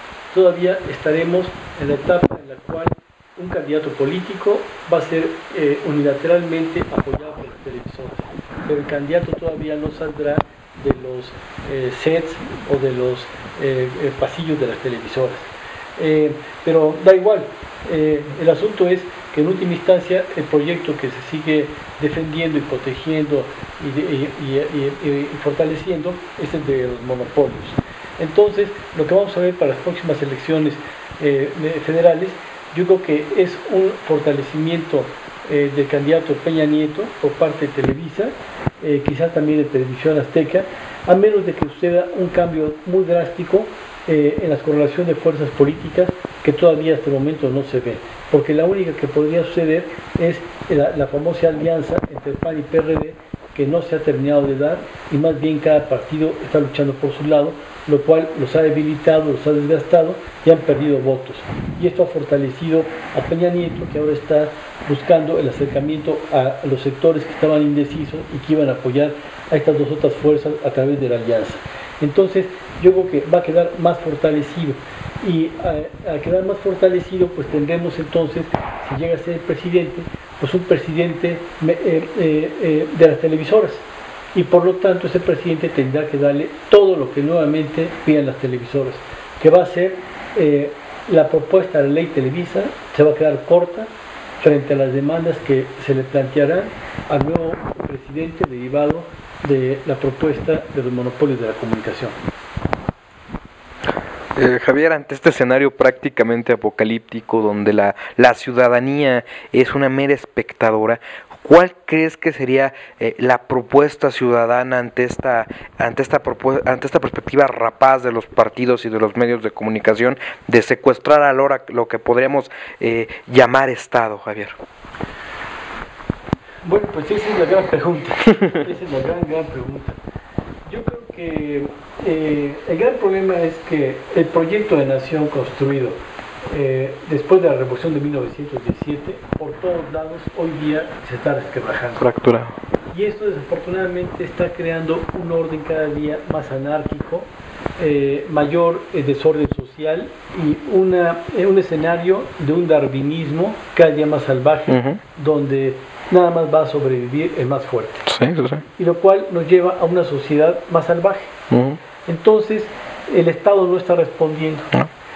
Todavía estaremos en la etapa en la cual un candidato político va a ser eh, unilateralmente apoyado por las televisoras, pero el candidato todavía no saldrá de los eh, sets o de los pasillos de las televisoras. Pero da igual, el asunto es que en última instancia el proyecto que se sigue defendiendo y protegiendo y, fortaleciendo es el de los monopolios. Entonces, lo que vamos a ver para las próximas elecciones federales yo creo que es un fortalecimiento eh, del candidato Peña Nieto por parte de Televisa, eh, quizás también de Televisión Azteca, a menos de que suceda un cambio muy drástico eh, en la correlación de fuerzas políticas que todavía hasta el momento no se ve. Porque la única que podría suceder es la, la famosa alianza entre PAN y PRD que no se ha terminado de dar y más bien cada partido está luchando por su lado lo cual los ha debilitado, los ha desgastado y han perdido votos. Y esto ha fortalecido a Peña Nieto, que ahora está buscando el acercamiento a los sectores que estaban indecisos y que iban a apoyar a estas dos otras fuerzas a través de la alianza. Entonces, yo creo que va a quedar más fortalecido. Y al quedar más fortalecido, pues tendremos entonces, si llega a ser presidente, pues un presidente eh, eh, eh, de las televisoras y por lo tanto ese presidente tendrá que darle todo lo que nuevamente piden las televisoras, que va a ser eh, la propuesta de la ley Televisa, se va a quedar corta frente a las demandas que se le plantearán al nuevo presidente derivado de la propuesta de los monopolios de la comunicación. Eh, Javier, ante este escenario prácticamente apocalíptico donde la, la ciudadanía es una mera espectadora, ¿Cuál crees que sería eh, la propuesta ciudadana ante esta, ante, esta ante esta perspectiva rapaz de los partidos y de los medios de comunicación de secuestrar a Lora lo que podríamos eh, llamar Estado, Javier? Bueno, pues esa es la gran pregunta. esa es la gran, gran pregunta. Yo creo que eh, el gran problema es que el proyecto de nación construido eh, después de la revolución de 1917, por todos lados hoy día se está resquebrajando. Fracturado. Y esto desafortunadamente está creando un orden cada día más anárquico, eh, mayor eh, desorden social y una, un escenario de un darwinismo cada día más salvaje, donde nada más va a sobrevivir el más fuerte. Sí, sí. Y lo cual nos lleva a una sociedad más salvaje. Entonces, el Estado no está respondiendo.